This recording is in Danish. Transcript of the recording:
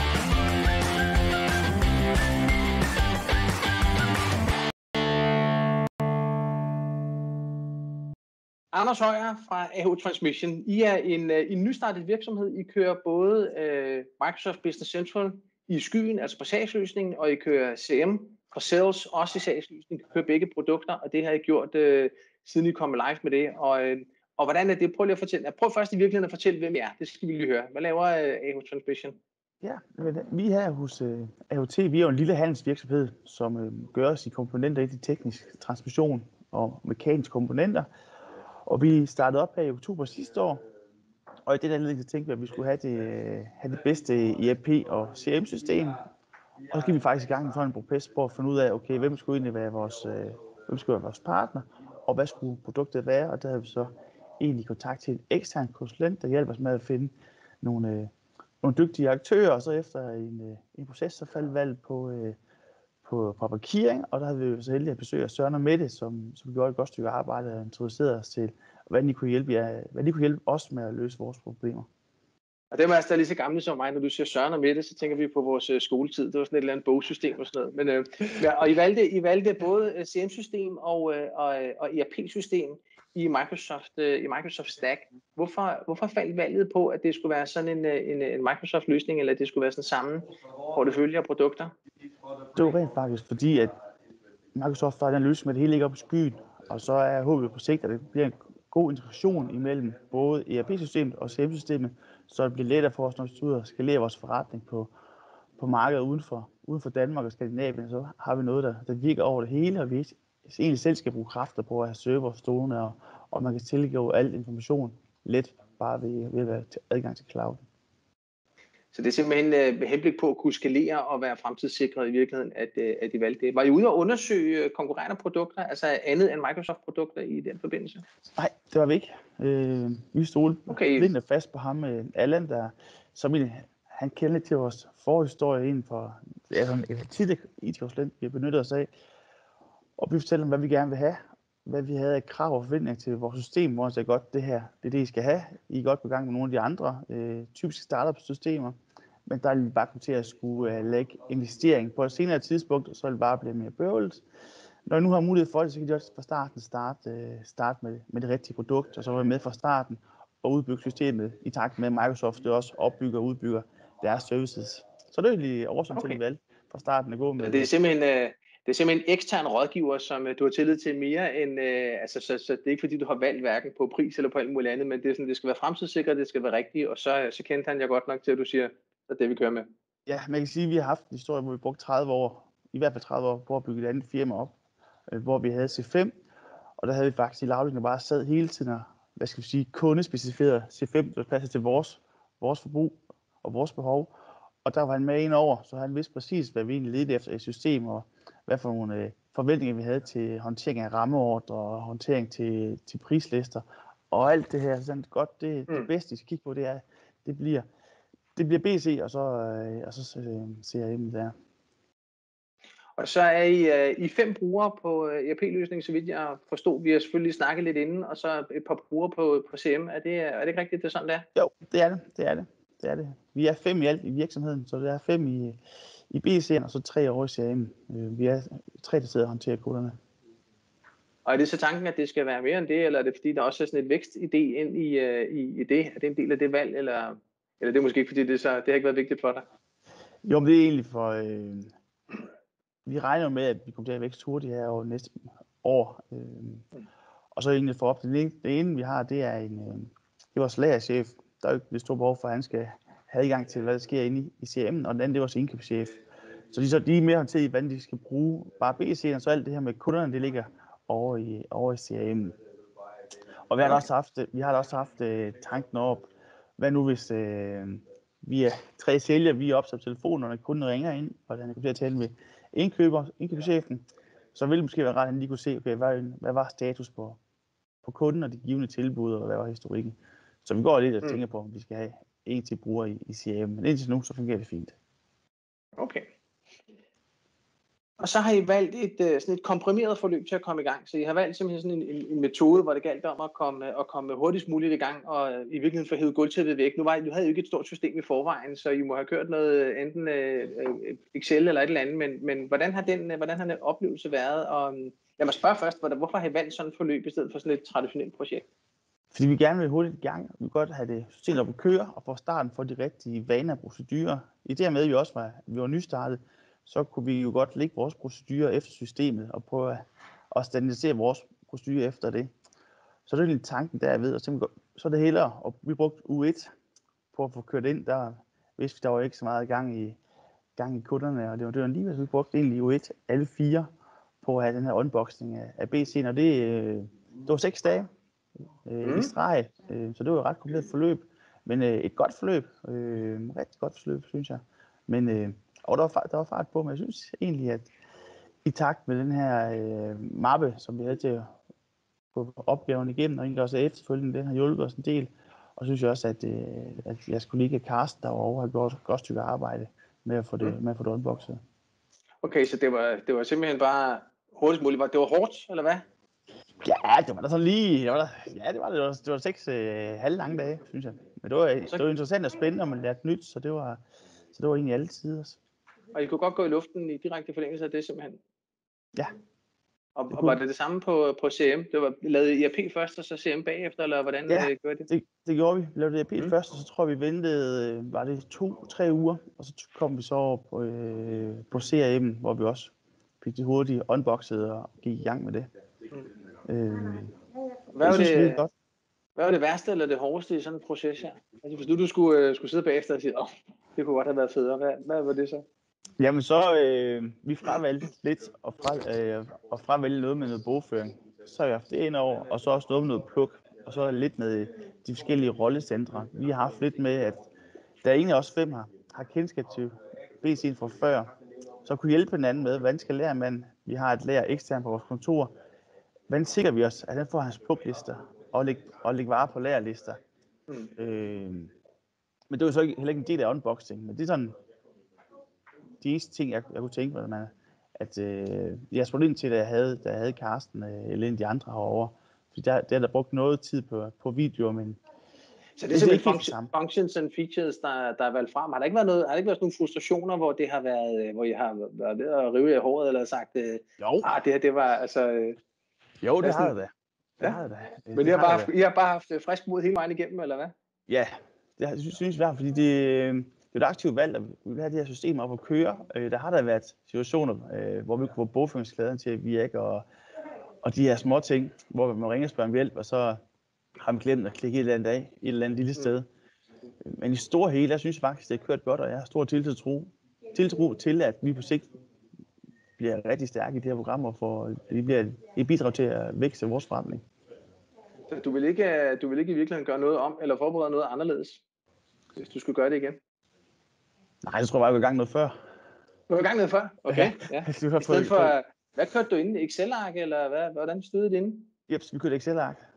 Anders Højer fra AH Transmission. I er en, øh, en nystartet virksomhed. I kører både øh, Microsoft Business Central i skyen, altså på sagsløsningen, og I kører CM for sales, også i sagsløsningen. I kører begge produkter, og det har I gjort, øh, siden I kom live med det. Og, øh, og hvordan er det? Prøv lige at fortælle. Prøv først i virkeligheden at fortælle, hvem I er. Det skal vi lige høre. Hvad laver øh, AH Transmission? Ja, øh, vi her hos øh, AHT. Vi er jo en lille handelsvirksomhed, som øh, gør os i komponenter i teknisk transmission og mekaniske komponenter. Og vi startede op her i oktober sidste år, og i den anledning så tænkte vi, at vi skulle have det, have det bedste ERP og CRM-system. Og så gik vi faktisk i gang med en proces på at finde ud af, okay, hvem skulle egentlig være vores, øh, hvem skulle være vores partner, og hvad skulle produktet være, og der havde vi så egentlig kontakt til en ekstern konsulent, der hjælper os med at finde nogle, øh, nogle dygtige aktører, og så efter en, øh, en proces, så faldt valget på, øh, på, på parkering, og der havde vi jo så heldige at besøge Søren og Mette, som, som gjorde et godt stykke arbejde og introducerede os til, hvordan de kunne hjælpe, jer, hvad de kunne hjælpe os med at løse vores problemer. Og det er altså lige så gamle som mig, når du siger Søren og Mette, så tænker vi på vores øh, skoletid. Det var sådan et eller andet bogsystem og sådan noget. Men, øh, ja, og I valgte, I valgte både øh, CM-system og, øh, og, øh, og ERP-system i Microsoft, øh, i Microsoft Stack. Hvorfor, hvorfor faldt valget på, at det skulle være sådan en, en, en Microsoft-løsning, eller at det skulle være sådan samme portefølje af produkter? Det var rent faktisk fordi, at Microsoft har den løsning med det hele ligger op i skyen, og så er håbet på sigt, at det bliver en god integration imellem både ERP-systemet og CRM-systemet, så det bliver lettere for os, når vi skal ud og skalere vores forretning på, på markedet uden for, uden for Danmark og Skandinavien, så har vi noget, der, der virker over det hele, og vi egentlig selv skal bruge kræfter på at have server stående, og, og man kan tilgå al information let bare ved, ved at være adgang til cloud. Så det er simpelthen øh, med henblik på at kunne skalere og være fremtidssikret i virkeligheden, at, øh, at de valgte det. Var I ude at undersøge konkurrerende produkter, altså andet end Microsoft-produkter i den forbindelse? Nej, det var vi ikke. Øh, vi stod okay. lidt fast på ham, øh, Allan, der, som han kender til vores forhistorie inden for sådan et tidligt IT-konsulent, vi har benyttet os af. Og vi fortæller dem, hvad vi gerne vil have, hvad vi havde af krav og forventninger til vores system, hvor det er godt, det her, det er det, I skal have. I er godt på gang med nogle af de andre øh, typiske startup-systemer, men der er lige bare til at skulle uh, lægge investering på et senere tidspunkt, så vil det bare blive mere bøvlet. Når I nu har mulighed for det, så kan de også fra starten starte, uh, starte med, med det rigtige produkt, og så være med fra starten og udbygge systemet i takt med, at Microsoft det også opbygger og udbygger deres services. Så det er lige årsagen okay. til, at vi valgte fra starten at gå med det. Er simpelthen, uh det er simpelthen en ekstern rådgiver, som øh, du har tillid til mere end, øh, altså, så, så, det er ikke fordi, du har valgt hverken på pris eller på alt muligt andet, men det, er sådan, det skal være fremtidssikret, det skal være rigtigt, og så, øh, så kendte han jeg godt nok til, at du siger, det er det, vi kører med. Ja, man kan sige, at vi har haft en historie, hvor vi brugte 30 år, i hvert fald 30 år, på at bygge et andet firma op, øh, hvor vi havde C5, og der havde vi faktisk i lavningen bare sad hele tiden og, hvad skal vi sige, kundespecificeret C5, der passer til vores, vores forbrug og vores behov. Og der var han med ind over, så han vidste præcis, hvad vi egentlig ledte efter i system, og hvad for nogle øh, forventninger vi havde til håndtering af rammeordre og håndtering til, til prislister. Og alt det her, så godt, det, mm. det bedste, vi skal kigge på, det er, det bliver, det bliver BC, og så, øh, og så øh, CRM der. Og så er I, uh, I fem brugere på uh, ERP-løsningen, så vidt jeg forstod. Vi har selvfølgelig snakket lidt inden, og så et par brugere på, på CM. Er det, er det ikke rigtigt, det er sådan, det er? Jo, det er det. det er det. Det er det. Vi er fem i alt i virksomheden, så det er fem i, i BC'en, og så tre over i CRM. Øh, vi er tre, der sidder og håndterer koderne. Og er det så tanken, at det skal være mere end det, eller er det fordi, der også er sådan et vækstidé ind i, uh, i, i det? Er det en del af det valg, eller eller det er måske ikke, fordi det, så, det har ikke været vigtigt for dig? Jo, men det er egentlig for... Øh, vi regner med, at vi kommer til at vækste hurtigt her over næste år. Øh, og så egentlig for op. Det ene, det ene, vi har, det er en... Øh, det er vores lagerchef. Der er jo ikke det store behov for, at han skal have adgang til, hvad der sker inde i, i CM'en, Og den anden, det er vores indkøbschef. Så de, så de er mere håndteret i, hvordan de skal bruge bare BC'en, og så alt det her med kunderne, det ligger over i, over i CRM'en. Og vi har da også haft, vi har da også haft uh, tanken op, hvad nu hvis uh, vi er tre sælgere, vi er opsat på telefonen, og når kunden ringer ind, og han kan til at tale med indkøber, indkøbschefen, så ville det måske være ret, at han lige kunne se, okay, hvad, hvad var status på, på kunden og de givende tilbud, og hvad var historikken. Så vi går lidt og tænker på, om vi skal have en til bruger i, i CRM, men indtil nu, så fungerer det fint. Okay. Og så har I valgt et, øh, sådan et komprimeret forløb til at komme i gang. Så I har valgt simpelthen sådan en, en, en metode, hvor det galt om at komme, at komme hurtigst muligt i gang, og i virkeligheden få hævet gulvtæppet væk. Nu, var, nu havde I jo ikke et stort system i forvejen, så I må have kørt noget, enten uh, Excel eller et eller andet, men, men hvordan, har den, hvordan har den oplevelse været? Og, jeg må spørge først, hvorfor har I valgt sådan et forløb i stedet for sådan et traditionelt projekt? Fordi vi gerne vil hurtigt i gang. Vi vil godt have det sent op at køre, og få starten få de rigtige vaner og procedurer. I det med, at vi også var, vi var nystartet, så kunne vi jo godt lægge vores procedurer efter systemet, og prøve at, at standardisere vores procedurer efter det. Så det er lidt tanken derved, og så er det hellere, og vi brugte U1 på at få kørt ind, der hvis der var ikke så meget gang i, gang i kunderne, og det var, det var lige, vi brugte egentlig U1 alle fire på at have den her unboxing af, af BC'en, og det, øh, det var seks dage øh, mm. i streg, øh, så det var et ret komplet forløb, men øh, et godt forløb, øh, rigtig godt forløb, synes jeg. Men øh, og der var, der var fart på, men jeg synes egentlig, at i takt med den her øh, mappe, som vi havde til at få opgaven igennem, og egentlig også efterfølgende, den har hjulpet os en del. Og synes jeg også, at, øh, at jeg skulle lige Carsten derovre har gjort et godt stykke arbejde med at få det, mm. med at få det unboxet. Okay, så det var, det var simpelthen bare hurtigst muligt. Det var hårdt, eller hvad? Ja, det var da sådan lige... Det var der, ja, det var det. Var, det var seks øh, halv lange dage, synes jeg. Men det var, det var interessant og spændende, og man lærte nyt, så det var, så det var egentlig alle tider. Og I kunne godt gå i luften i direkte forlængelse af det simpelthen? Ja. Og, og var det det samme på, på CM? Det var lavet IRP først, og så CM bagefter, eller hvordan ja, øh, gjorde det? det? det gjorde vi. Vi lavede IRP mm. først, og så tror jeg, vi ventede, øh, var det to-tre uger, og så kom vi så over på, øh, på CRM, hvor vi også fik det hurtigt unboxet og gik i gang med det. Mm. Øh, hvad, var det, det godt. hvad var det værste eller det hårdeste i sådan en proces her? Altså, hvis du, du skulle, øh, skulle sidde bagefter og sige, åh, det kunne godt have været federe, hvad, hvad var det så? Jamen så, øh, vi fravalgte lidt og, fra, øh, og fravælge noget med noget bogføring. Så har vi haft det ind over, og så også noget med noget pluk, og så lidt med de forskellige rollecentre. Vi har haft lidt med, at der er egentlig også fem her, har kendskab til BC'en fra før, så kunne hjælpe hinanden med, hvordan skal lære man? Vi har et lærer ekstern på vores kontor. Hvordan sikrer vi os, at han får hans pluglister og lægge, og lægge varer på lærerlister? Mm. Øh, men det var så ikke, heller ikke en del af unboxing, men det er sådan, de eneste ting, jeg, jeg kunne tænke mig, man, at øh, jeg spurgte ind til, da jeg havde, da jeg havde Karsten øh, eller en af de andre herovre. Fordi der, der er der brugt noget tid på, på videoer, men så det er simpelthen function, functions and features, der, der er valgt frem. Har der ikke været, noget, har der ikke været sådan nogle frustrationer, hvor det har været, øh, hvor I har været ved at rive i håret, eller sagt, øh, jo. ah, det her, det var, altså... Øh, jo, det har jeg da. Ja. Det har jeg da. Men det I har, bare, haft, I har bare haft frisk mod hele vejen igennem, eller hvad? Ja, det synes jeg, fordi det, det er et aktivt valg, at vi vil have de her systemer op at køre. Øh, der har der været situationer, øh, hvor vi kunne få bogføringsklæden til at virke, og, og de her små ting, hvor man ringer og spørger om hjælp, og så har man glemt at klikke et eller andet af, et eller andet lille sted. Men i stor hele, jeg synes faktisk, det er kørt godt, og jeg har stor tiltro, tiltro til, at vi på sigt bliver rigtig stærke i de her programmer, for det bliver et bidrag til at vækste vores forretning. Så du vil ikke, du vil ikke i virkeligheden gøre noget om, eller forberede noget anderledes, hvis du skulle gøre det igen? Nej, jeg tror bare, jeg var i gang noget før. Du var i gang noget før? Okay. Ja. ja. I stedet for, hvad kørte du inden? Excel-ark, eller hvad, hvordan stod det inden? Yep, vi kørte Excel-ark.